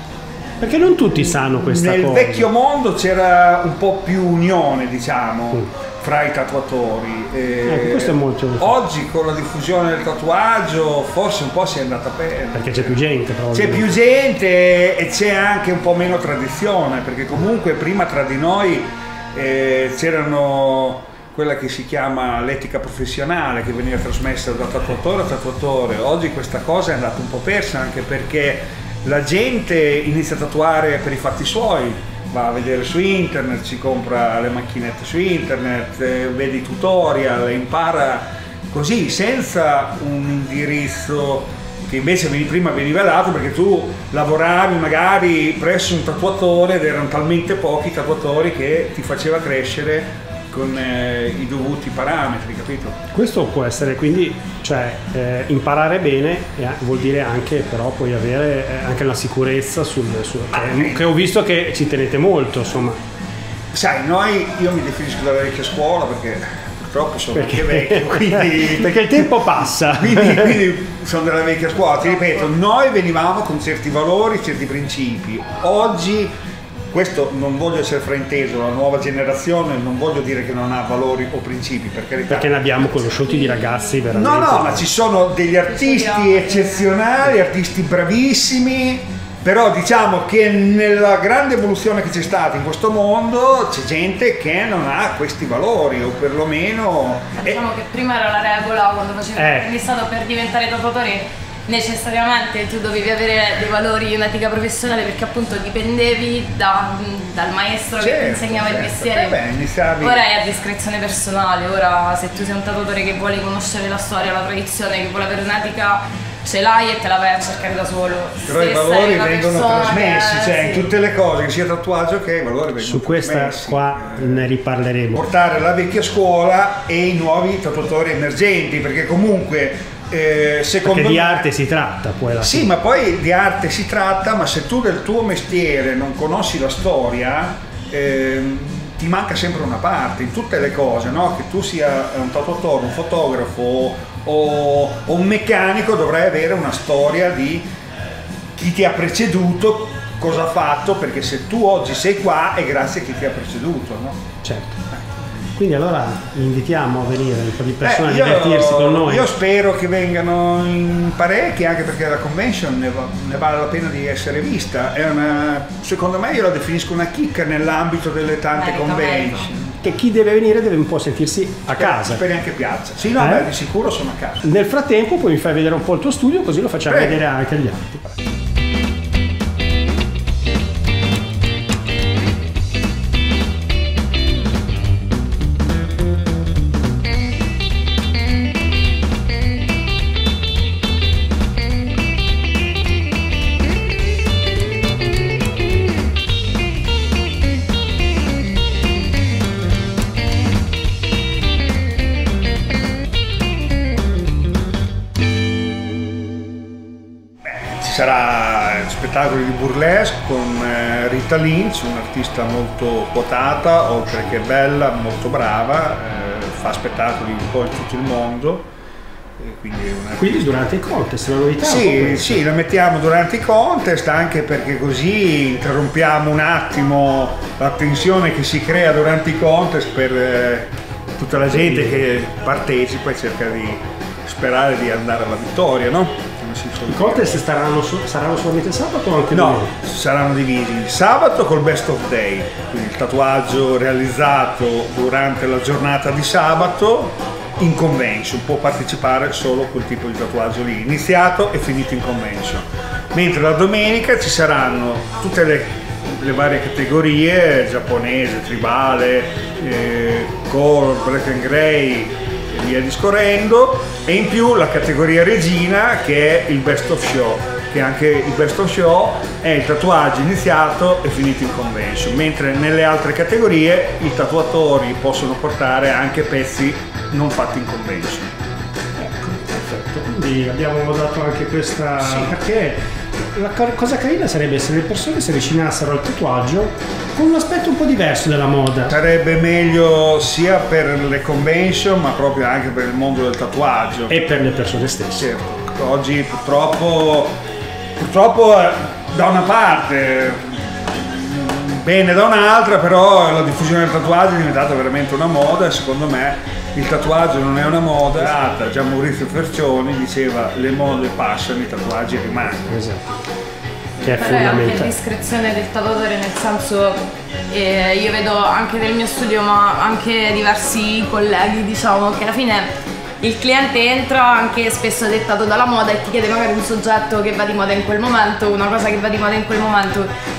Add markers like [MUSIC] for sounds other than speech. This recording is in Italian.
Perché non tutti sanno questa nel cosa. vecchio mondo c'era un po' più unione, diciamo, Mm. fra i tatuatori. E Ecco, questo è molto- Oggi con la diffusione del tatuaggio forse un po' si è andata perdere. Perché c'è più gente, C'è più gente e c'è anche un po' meno tradizione, perché comunque prima tra di noi eh, c'erano quella che si chiama l'etica professionale che veniva trasmessa da tatuatore a tatuatore. Oggi questa cosa è andata un po' persa anche perché la gente inizia a tatuare per i fatti suoi, va a vedere su internet, si compra le macchinette su internet, eh, vede i tutorial, impara così senza un indirizzo che invece prima veniva dato perché tu lavoravi magari presso un tatuatore ed erano talmente pochi i tatuatori che ti faceva crescere con eh, i dovuti parametri, capito? Questo può essere quindi, cioè, eh, imparare bene e a- vuol dire anche però poi avere eh, anche la sicurezza sul, sul- che, che ho visto che ci tenete molto, insomma. Sai, noi, io mi definisco della vecchia scuola perché purtroppo sono anche vecchio, [LAUGHS] quindi... perché il tempo passa. Quindi, quindi sono della vecchia scuola, ti ripeto, noi venivamo con certi valori, certi principi. Oggi questo non voglio essere frainteso, la nuova generazione non voglio dire che non ha valori o principi, per carità. Perché ne abbiamo conosciuti di ragazzi veramente. No, no, ma ci sono degli artisti eccezionali, artisti bravissimi, però diciamo che nella grande evoluzione che c'è stata in questo mondo c'è gente che non ha questi valori o perlomeno... Diciamo che prima era la regola quando facevi Eh. l'apprendistato per diventare tatuatore necessariamente tu dovevi avere dei valori di un'etica professionale perché appunto dipendevi da- dal maestro che ti Certo, insegnava il certo. mestiere. Eh beh, iniziavi- Ora è a discrezione personale, ora se tu sei un tatuatore che vuole conoscere la storia, la tradizione, che vuole avere un'etica, ce l'hai e te la vai a cercare da solo. Però Se i valori vengono persona trasmessi, che- cioè in tutte le cose, che sia tatuaggio che i valori vengono Su questa trasmessi. qua ne riparleremo. portare la vecchia scuola e i nuovi tatuatori emergenti, perché comunque eh, secondo Perché di arte si tratta poi alla Sì, ma poi di arte si tratta, ma se tu del tuo mestiere non conosci la storia, ehm, ti manca sempre una parte in tutte le cose, no? Che tu sia un tatuatore, un fotografo o, o un meccanico, dovrai avere una storia di chi ti ha preceduto, cosa ha fatto, perché se tu oggi sei qua è grazie a chi ti ha preceduto, no? Certo. Quindi allora invitiamo a venire un po' di persone Eh, a divertirsi con noi. Io spero che vengano in parecchi, anche perché la convention ne, va- ne vale la pena di essere vista. È una, secondo me io la definisco una chicca nell'ambito delle tante Merito, convention. Che chi deve venire deve un po' sentirsi a casa. Speri anche piazza. Sì, no, Eh? beh, di sicuro sono a casa. Nel frattempo poi mi fai vedere un po' il tuo studio così lo facciamo Prego. vedere anche agli altri. Spettacoli di burlesque con eh, Rita Lynch, un'artista molto quotata, oltre che bella, molto brava, eh, fa spettacoli un po' in tutto il mondo. quindi Quindi durante i contest, la novità Sì, sì, la mettiamo durante i contest anche perché così interrompiamo un attimo la tensione che si crea durante i contest per eh, tutta la gente che partecipa e cerca di sperare di andare alla vittoria, no? Come si suol I contest saranno, saranno solamente sabato o anche No, domenica? saranno divisi sabato col best of day, quindi il tatuaggio realizzato durante la giornata di sabato in convention, può partecipare solo quel tipo di tatuaggio lì, iniziato e finito in convention. Mentre la domenica ci saranno tutte le, le varie categorie, giapponese, tribale, eh, core, black and grey, via discorrendo. E in più la categoria regina che è il best of show che anche il best of show è il tatuaggio iniziato e finito in convention. Mentre nelle altre categorie i tatuatori possono portare anche pezzi non fatti in convention. Ecco, perfetto. Quindi abbiamo dato anche questa... Perché la cosa carina sarebbe se le persone si avvicinassero al tatuaggio con un aspetto un po' diverso della moda. sarebbe meglio sia per le convention ma proprio anche per il mondo del tatuaggio E per le persone stesse. Certo, oggi purtroppo, purtroppo eh, da una parte bene da un'altra, però la diffusione del tatuaggio è diventata veramente una moda e secondo me il tatuaggio non è una moda. Già Maurizio Fercioni diceva le mode passano, i tatuaggi rimangono. Esatto. Che è Però è anche discrezione del tatuatore, nel senso eh, io vedo anche nel mio studio, ma anche diversi colleghi, diciamo, che alla fine il cliente entra anche spesso dettato dalla moda e ti chiede magari un soggetto che va di moda in quel momento, una cosa che va di moda in quel momento.